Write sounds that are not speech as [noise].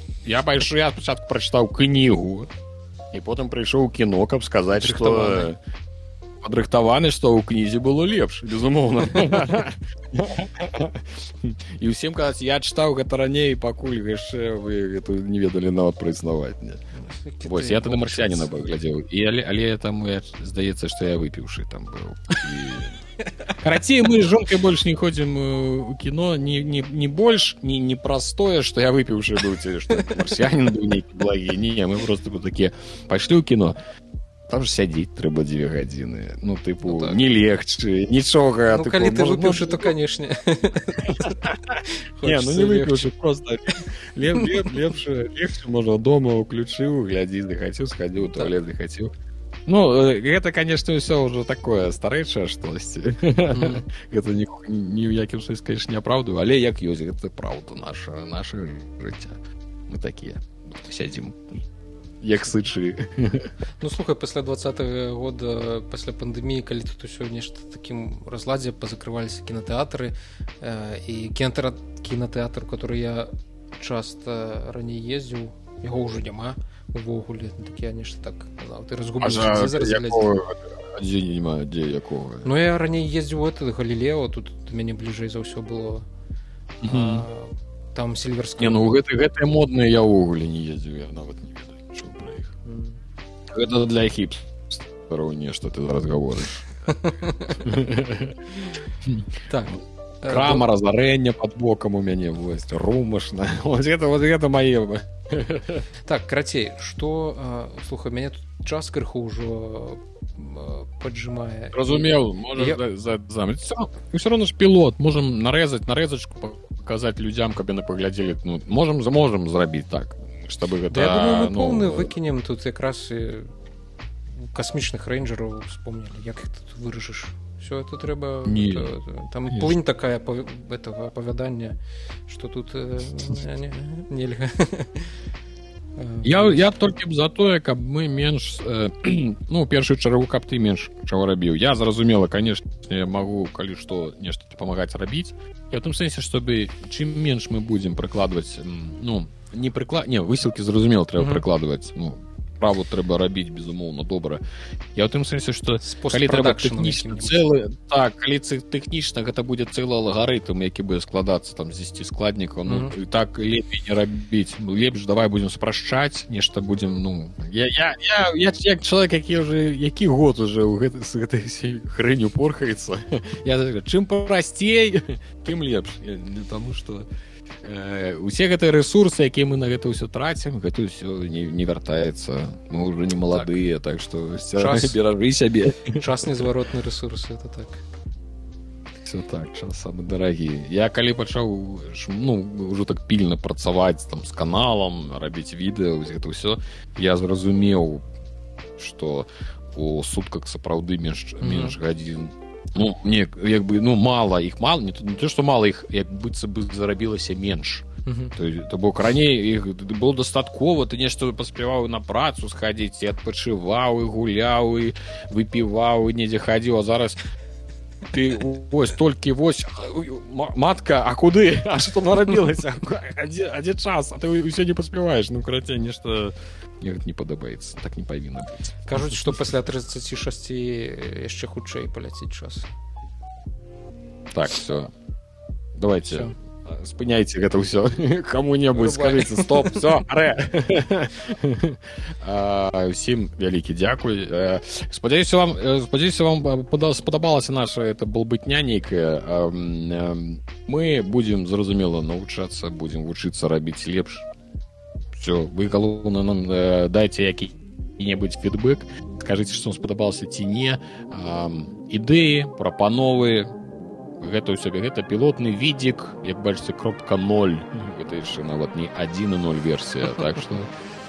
я пайшу я спачатку прачытаў кнігу і потым прыйшоў кіно каб сказаць что падрыхтаваны што ў кнізе было лепш безумоўна і ўсім казаць я чытаў гэта раней пакуль яшчэ вы эту не ведалі нават праіснаваць не вось я тады марсяніна глядзеў і але але там здаецца што я выпіўшы там быў карацей мы жонкай больш не ходзім у кіно не не не больш не непростое што я выпіўшы быў ці што марсянин быў нейкі благі не мы просто такія пайшлі ў кіно там ж сядзіць трэба дзве гадзіны. Ну тыпу ну, так. не легчы нічога ну, калі ты выпіўшы то канешне. [laughs] Не, ну, не выпіўшы просто лепш легче можа дома уключыў глядзі захацеў схадзіў туалет захацеў ну гэта канешне ўсё ўжо такое старэйшае штосьці гэта ні ў якім сось конечно не апраўдаю але як ёсць гэта праўда наша наше жыцця мы такія сядзім як сычы. Ну слухай пасля двадцатого года пасля пандэміі калі тут усё нешта такім разладзе пазакрываліся кінотэатры э, і кентра кінотэатр который я часто раней ездзіў яго ўжо няма увогуле такі нешта так ты разгуб дзе якога Ну я раней ездзіў это галілео тут мяне бліжэй за ўсё было. Там сельверскі ну гэты гэтыя модныя я ўвогуле не ездзіў я нават не ведаю гэта для хіп нешта ты разговорыш так. Крама разарэння под бокам у мяне вось румашна гэта [laughs] вот гэта мае бы так карацей что слуха мяне тут час крыху ўжо поджимае разумеў все равно ж пілот можем нарэзаць нарэзачку показать людзям каб яны паглядзелі ну можем заможам зрабіць так чтобы гэта да, думаю, ну, поўны выкінем тут якраз і касмічных рэйнджераў вспомнілі як тут вырашыш все это трэба не это, там не. плынь такая этого апавядання что тут э, нельга. [laughs] Я я толькі за тое каб мы менш э, [clears throat] ну першую чаргу каб ты менш чаго рабіў я зразумела конечно я могу калі што нешта памагаць рабіць і в том сэнсе чтобы чым менш мы будем прыкладваць ну не прыклад не высілкі зразумела трэба -huh. прыкладваць ну справу трэба рабіць безумоўна добра я ў тым сэнсе што калі трэба тэхнічна цэлы так калі тэхнічна гэта будзе цэлы алгарытм які бы складацца там з 10 складнікаў ну mm -hmm. так лепей не рабіць лепш давай будзем спрашчаць нешта будзем ну я я, я, я як чалавек які уже які год уже ў гэты з гэтай хрэню порхаецца я чым прасцей тым лепш не таму что э, усе гэтыя ресурсы якія мы на гэта ўсё трацім гэта ўсё не, не вяртаецца мы уже не маладыя так, так что беражы сябе час незваротны ресурс это так. Все так час самы дарагі я калі пачаў ну ўжо так пільна працаваць там з каналам рабіць відэо гэта ўсё я зразумеў что у сутках сапраўды менш менш гадзін ну не як бы ну мало іх мало не, не то что мало іх як быцца бы зарабілася менш то бок раней іх было дастаткова ты нешта паспяваў на працу схадзіць і адпачываў і гуляў і выпіваў недзе хадзіў а зараз ты вось толькі вось матка а куды? А что нарабілася адзе час а ты ўсё не паспяваеш ну карацей нешта не падабаецца так не павінна кажуць што пасля 36 яшчэ хутчэй паляціць час так все давайте. Все спыняйте гэта ўсё [laughs] кому-небудзь скажите стоп [laughs] все усім вялікі дзякуй спадзяюся вам спадзяюся вам спадабалася наша это был быть нянейкая мы будем зразумела навучацца будем вучыцца рабіць лепш. Все вы галоўна нам дайце які-небудзь фідбэк скажитеце што спадабалася ці не ідэі прапановы гэта ў сябе гэта пілотны відзік як бачыце кропка 0 гэта яшчэ нават не 1 0 версія так што